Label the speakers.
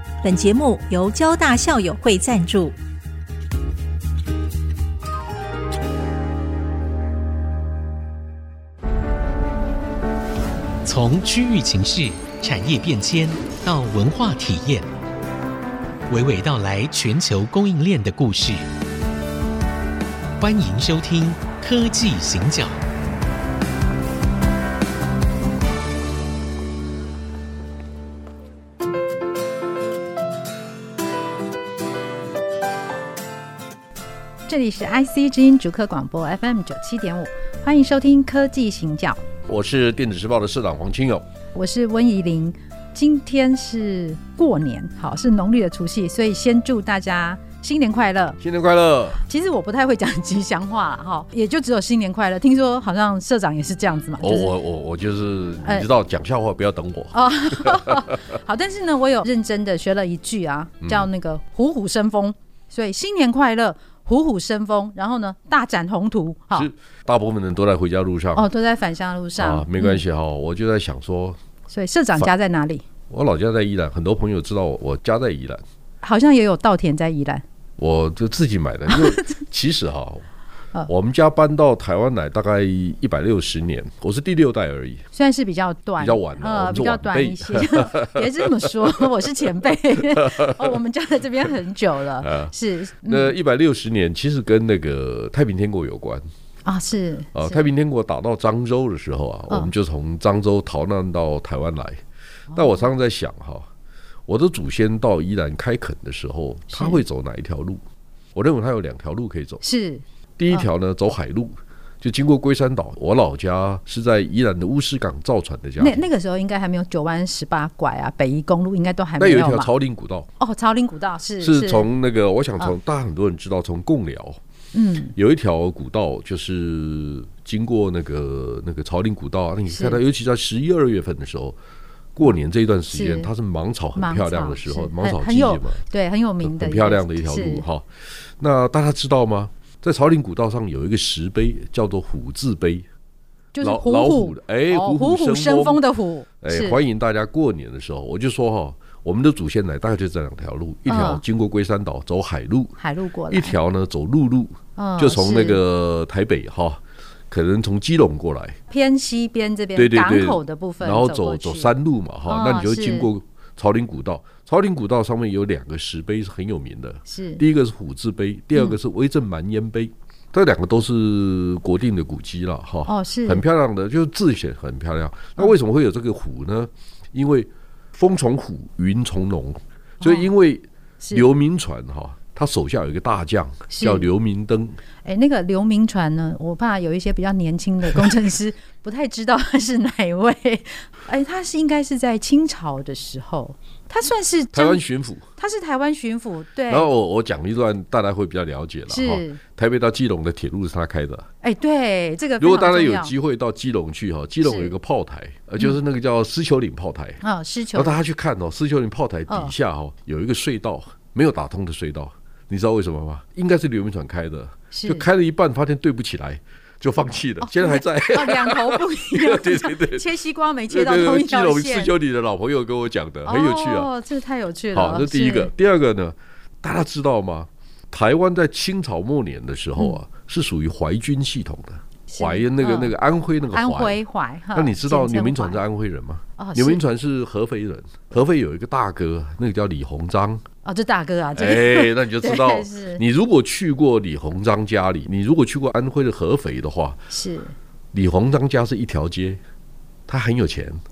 Speaker 1: 本节目由交大校友会赞助。
Speaker 2: 从区域情势、产业变迁到文化体验，娓娓道来全球供应链的故事。欢迎收听《科技行脚》。
Speaker 3: 这里是 IC 之音逐客广播 FM 九七点五，欢迎收听《科技行脚》，
Speaker 4: 我是电子时报的社长黄清友。
Speaker 3: 我是温怡玲。今天是过年，好是农历的除夕，所以先祝大家新年快乐。
Speaker 4: 新年快乐！
Speaker 3: 其实我不太会讲吉祥话啦哈，也就只有新年快乐。听说好像社长也是这样子嘛，
Speaker 4: 我
Speaker 3: 就是
Speaker 4: 哦我我我就是，
Speaker 3: 哎
Speaker 4: 你知道讲笑话不要等我。
Speaker 3: 哦， 好，但是呢，我有认真的学了一句啊，
Speaker 4: 嗯
Speaker 3: 叫那个“虎虎生风”，所以新年快乐，虎虎生风。然后呢，大展宏图，好
Speaker 4: 是大部分人都在回家路上
Speaker 3: 哦，都嗯在返乡路上，
Speaker 4: 啊，没关
Speaker 3: 系、
Speaker 4: 系哈。我就在想说，
Speaker 3: 所以社长家在哪里？
Speaker 4: 我老家在宜兰，很多朋友知道我我家在宜兰，
Speaker 3: 好像也有稻田在宜兰，
Speaker 4: 我就自己买的。 因为其实哈
Speaker 3: 啊，
Speaker 4: 我们家搬到台湾来大概一百六十年，我是第六代而已。
Speaker 3: 虽然是比较短，
Speaker 4: 比较晚啊我
Speaker 3: 呃，
Speaker 4: 们
Speaker 3: 比
Speaker 4: 是
Speaker 3: 较
Speaker 4: 晚
Speaker 3: 短
Speaker 4: 辈
Speaker 3: 一些， 别这么说， 我是前辈。哦，我们家在这边很久 了，是
Speaker 4: 嗯
Speaker 3: 嗯
Speaker 4: 那一百六十年其实跟那个太平天国有关
Speaker 3: 啊，是
Speaker 4: 啊。
Speaker 3: 是
Speaker 4: 太平天国打到漳州的时候啊，
Speaker 3: 嗯哦
Speaker 4: 我们就从漳州逃难到台湾来。但我常常在想哈，我的祖先到宜兰开垦的时候，
Speaker 3: 是
Speaker 4: 他会走哪一条路？我认为他有两条路可以走。
Speaker 3: 是
Speaker 4: 第一条呢，
Speaker 3: 嗯
Speaker 4: 走海路，就经过龟山岛。我老家是在宜兰的乌石港造船的家
Speaker 3: 那
Speaker 4: 庭，
Speaker 3: 那个时候应该还没有九弯十八拐啊，北宜公路应该都还
Speaker 4: 那
Speaker 3: 没
Speaker 4: 有一条
Speaker 3: 嘛。
Speaker 4: 朝林古道，
Speaker 3: 哦，朝林古道是
Speaker 4: 是从那个我想从大家很多人知道，从贡寮
Speaker 3: 嗯
Speaker 4: 有一条古道，就是经过那个那个朝林古道，那你
Speaker 3: 是
Speaker 4: 看到，尤其在十一二月份的时候。过年这一段时
Speaker 3: 是
Speaker 4: 间，它是芒草很
Speaker 3: 芒
Speaker 4: 漂亮
Speaker 3: 草
Speaker 4: 的时候，
Speaker 3: 是
Speaker 4: 芒
Speaker 3: 很
Speaker 4: 草
Speaker 3: 很
Speaker 4: 季节
Speaker 3: 有
Speaker 4: 嘛，
Speaker 3: 对很有名
Speaker 4: 很
Speaker 3: 的
Speaker 4: 很漂亮的一条
Speaker 3: 是
Speaker 4: 路哈。那大家知道吗？在朝林古道上有一个石碑，叫做虎字碑，
Speaker 3: 就是
Speaker 4: 老
Speaker 3: 虎
Speaker 4: 老
Speaker 3: 虎
Speaker 4: 虎的哎
Speaker 3: 哦
Speaker 4: 虎虎
Speaker 3: 虎
Speaker 4: 生
Speaker 3: 生
Speaker 4: 风
Speaker 3: 风的虎
Speaker 4: 哎，
Speaker 3: 是
Speaker 4: 欢迎大家过年的时候，我就说哈、我们的祖先来大概就这两条路，一条
Speaker 3: 嗯
Speaker 4: 经过龟山岛走海路，
Speaker 3: 海路过来
Speaker 4: 一条呢走陆路，
Speaker 3: 嗯
Speaker 4: 就从
Speaker 3: 是
Speaker 4: 那个台北哈、可能从基隆过来，
Speaker 3: 偏西边这边
Speaker 4: 对对对
Speaker 3: 港口的部分
Speaker 4: 然后
Speaker 3: 走
Speaker 4: 走
Speaker 3: 走
Speaker 4: 走山路嘛
Speaker 3: 嗯
Speaker 4: 哈、那你就会
Speaker 3: 是
Speaker 4: 经过朝林古道。朝林古道上面有两个石碑是很有名的，
Speaker 3: 是
Speaker 4: 第一个是虎字碑，第二个是威震蛮烟
Speaker 3: 嗯
Speaker 4: 碑，这两个都是国定的古迹了哈。
Speaker 3: 哦是嗯
Speaker 4: 很漂亮的，就是字写得很漂亮。那为什么会有这个虎呢？因为风从虎，云从龙，所以因为
Speaker 3: 哦是
Speaker 4: 刘铭传哈，他手下有一个大将
Speaker 3: 是
Speaker 4: 叫刘铭登，
Speaker 3: 哎那个刘铭传呢，我怕有一些比较年轻 的工程师不太知道他是哪一位，哎他是应该是在清朝的时候，他算是
Speaker 4: 台
Speaker 3: 将
Speaker 4: 湾巡抚。
Speaker 3: 他是台湾巡抚对
Speaker 4: 然后我我讲一段，大家会比较了解了哈。
Speaker 3: 是。
Speaker 4: 台北到基隆的铁路是他开的。啊
Speaker 3: 哎，对，这个
Speaker 4: 如果
Speaker 3: 非常
Speaker 4: 大家
Speaker 3: 重
Speaker 4: 有
Speaker 3: 要
Speaker 4: 机会到基隆去哈，基隆
Speaker 3: 是
Speaker 4: 有一个炮台，呃，就是那个叫狮球岭炮台。
Speaker 3: 啊，狮球
Speaker 4: 然后大家去看哦，狮球岭炮台底下哦，有一个隧道没有打通的隧道，你知道为什么吗？应该是刘铭传开的，
Speaker 3: 是
Speaker 4: 就开了一半，发现对不起来，就放弃了。现 在还在。
Speaker 3: 嗯哦，两头不一样，
Speaker 4: 对对对
Speaker 3: 切西瓜没切
Speaker 4: 对
Speaker 3: 到
Speaker 4: 对
Speaker 3: 同一
Speaker 4: 对，基
Speaker 3: 条
Speaker 4: 隆
Speaker 3: 线
Speaker 4: 四，九里的老朋友跟我讲的，很有趣啊。
Speaker 3: 哦，这太有趣了。
Speaker 4: 好，这第一个
Speaker 3: 是，，
Speaker 4: 第二个呢，大家知道吗？台湾在清朝末年的时候啊，是属于淮军系统的，
Speaker 3: 是
Speaker 4: 淮那个
Speaker 3: 嗯
Speaker 4: 那个安徽那个
Speaker 3: 安
Speaker 4: 淮。
Speaker 3: 徽嗯淮哈。
Speaker 4: 那你知道
Speaker 3: 简称
Speaker 4: 刘铭传
Speaker 3: 淮
Speaker 4: 是安徽人吗？
Speaker 3: 哦，
Speaker 4: 刘
Speaker 3: 是
Speaker 4: 铭传是合肥人，合肥有一个大哥，那个叫李鸿 章。
Speaker 3: 哦，这大哥啊，这个
Speaker 4: 哎，那你就知道
Speaker 3: 对是，
Speaker 4: 你如果去过李鸿章家里，你如果去过安徽的合肥的话，
Speaker 3: 是
Speaker 4: 李鸿章家是一条街，他很有钱。